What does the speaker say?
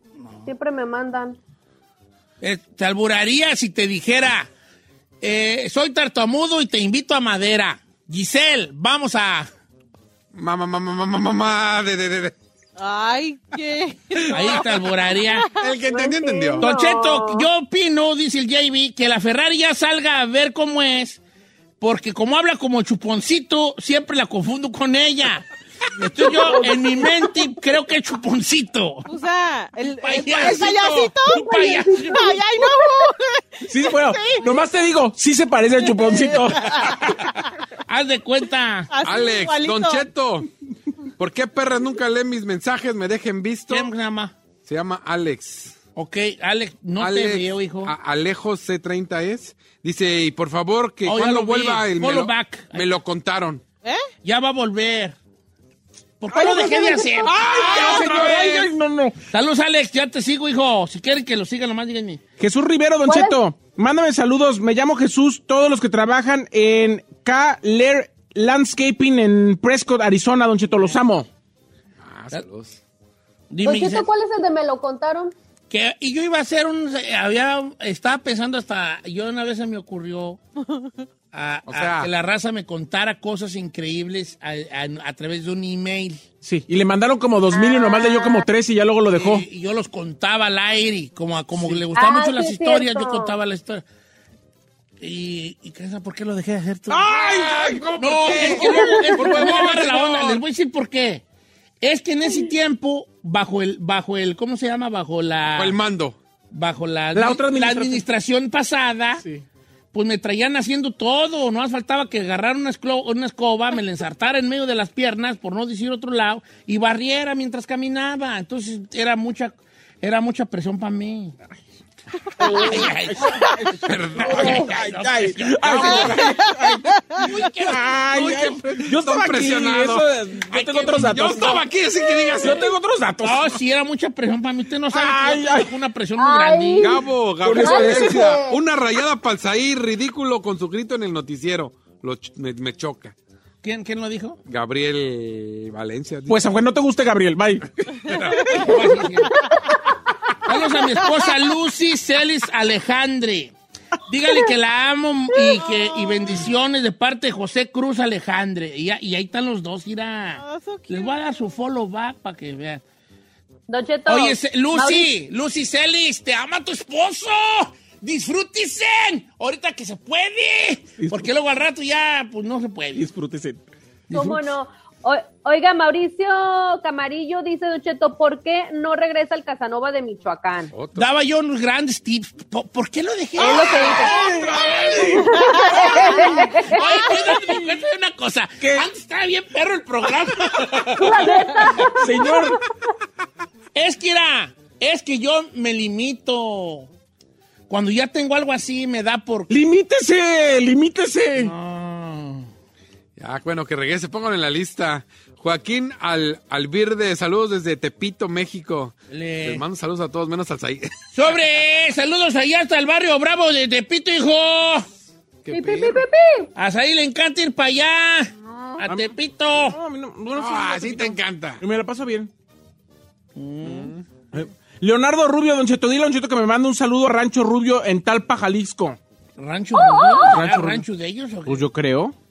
Siempre me mandan. Eh, te alburaría si te dijera, eh, soy tartamudo y te invito a madera. Giselle, vamos a... Mamá, mamá, mamá, mamá, de, de, de, de. ay, qué. Ahí te alburaría. El que entendió, entiendo. entendió. Don No. Cheto, yo opino, dice el JB, que la Ferrari ya salga a ver cómo es, porque como habla como chuponcito, siempre la confundo con ella. Entonces yo en mi mente creo que es chuponcito. O sea, el, el- el Payasito. payasito. Un payasito. Ay, ay, no. Sí, bueno, nomás te digo, sí se parece al chuponcito. Haz de cuenta. Así, Alex, igualito. Don Cheto, ¿Por qué perras nunca leen mis mensajes? Me dejen visto. ¿Qué se llama? Se llama Alex. Ok, Alex, no Alex- te veo, hijo. A- Alejo C30 es. Dice, y por favor, que Oh, ya cuando lo vi. vuelva el me Follow lo, back. me lo contaron. ¿Eh? Ya va a volver. ¿Por qué lo dejé de hacer? ¡Ay, ¡Ay, ya, otra señor! ¡Ay, vez! ay, no, no! Saludos, Alex, ya te sigo, hijo. Si quieren que lo siga, nomás díganme. Jesús Rivero, Don ¿Cuál es? Cheto. Mándame saludos. Me llamo Jesús. Todos los que trabajan en K. Lair Landscaping en Prescott, Arizona, Don Cheto. Los amo. Ah, saludos. Dime, Don Giselle, Cheto, ¿cuál es el de me lo contaron? que- y yo iba a hacer un... Había, estaba pensando hasta... Yo una vez se me ocurrió a, O a sea- que la raza me contara cosas increíbles a, a- a través de un email. Sí. Y le mandaron como dos mil y nomás leyó como tres y ya luego lo dejó. Y, y yo los contaba al aire, y como, a- como le gustaban Ah, mucho sí las es historias, cierto. yo contaba la historia. Y, y ¿qué es? ¿por qué lo dejé de hacer tú? ¡Ay! ¿Cómo por No, qué? es que luego- es que ¿Por luego qué, agarra la señor? onda. Les voy a decir por qué. Es que en ese tiempo, bajo el, bajo el, ¿cómo se llama? Bajo la. El mando. bajo la, La otra administración. administración pasada, pues me traían haciendo todo. No más faltaba que agarrar una, esclo- una escoba, me la ensartara en medio de las piernas, por no decir otro lado, y barriera mientras caminaba. Entonces era mucha, era mucha presión para mí. Ay, ay, ay, perdón. Ay, ay, no, Ay, presión. ay, Uy, qué- ay, uy, qué- ay. Yo estaba aquí. presionado. eso- Ay, yo tengo qué- otros datos. Yo estaba aquí, así que digas. Yo tengo otros datos. No, sí, era mucha presión para mí. Usted no sabe que Ay, yo tengo ay. una presión muy Ay. grande. Gabo, Gabo, Con Gabo, eso- Valencia, una rayada para salir ridículo con su grito en el noticiero. Lo ch- me, me choca. ¿Quién, ¿Quién lo dijo? Gabriel Valencia. dice. Pues aunque no te guste, Gabriel. Bye. Saludos a mi esposa Lucy Celis Alejandre. Dígale que la amo y que y bendiciones de parte de José Cruz Alejandre. Y, a- y ahí están los dos, mira. Ah, so cute. Les voy a dar su follow back para que vean. Don Cheto. Oye, Ce- Mauricio, Lucy, Lucy Celis, te ama tu esposo. Disfrútense ahorita que se puede. Porque luego al rato ya, pues no se puede. Disfrútese. ¿Cómo no? O- Oiga, Mauricio Camarillo dice, Don Cheto, ¿por qué no regresa al Casanova de Michoacán? Otro. Daba yo unos grandes tips. ¿Por, por qué lo dejé? Ah, Es lo que dice. Oye, cuéntame, cuéntame una cosa. ¿Qué? Antes estaba bien perro el programa. Señor. es que era, es que yo me limito. Cuando ya tengo algo así, me da por. Limítese. Limítese. Ya, Ah, bueno, que regrese, pónganlo en la lista. Joaquín Al Alvirde, saludos desde Tepito, México. Le- Les mando saludos a todos, menos al Saí. Sobre, saludos allá hasta el barrio Bravo de Tepito, hijo. Qué Pi, pi, perro. pi, pi, pi. A Saí le encanta ir para allá. A Tepito. No, a mí no- bueno, sí, Ah, no, sí no. te encanta. Y me la paso bien. Mm. Eh, Leonardo Rubio, Don Cheto, dile a Don Cheto que me manda un saludo a Rancho Rubio en Talpa, Jalisco. Rancho Rubio. ¿Era Rancho Oh, Rancho, Rubio. de ellos. o qué? Pues yo creo.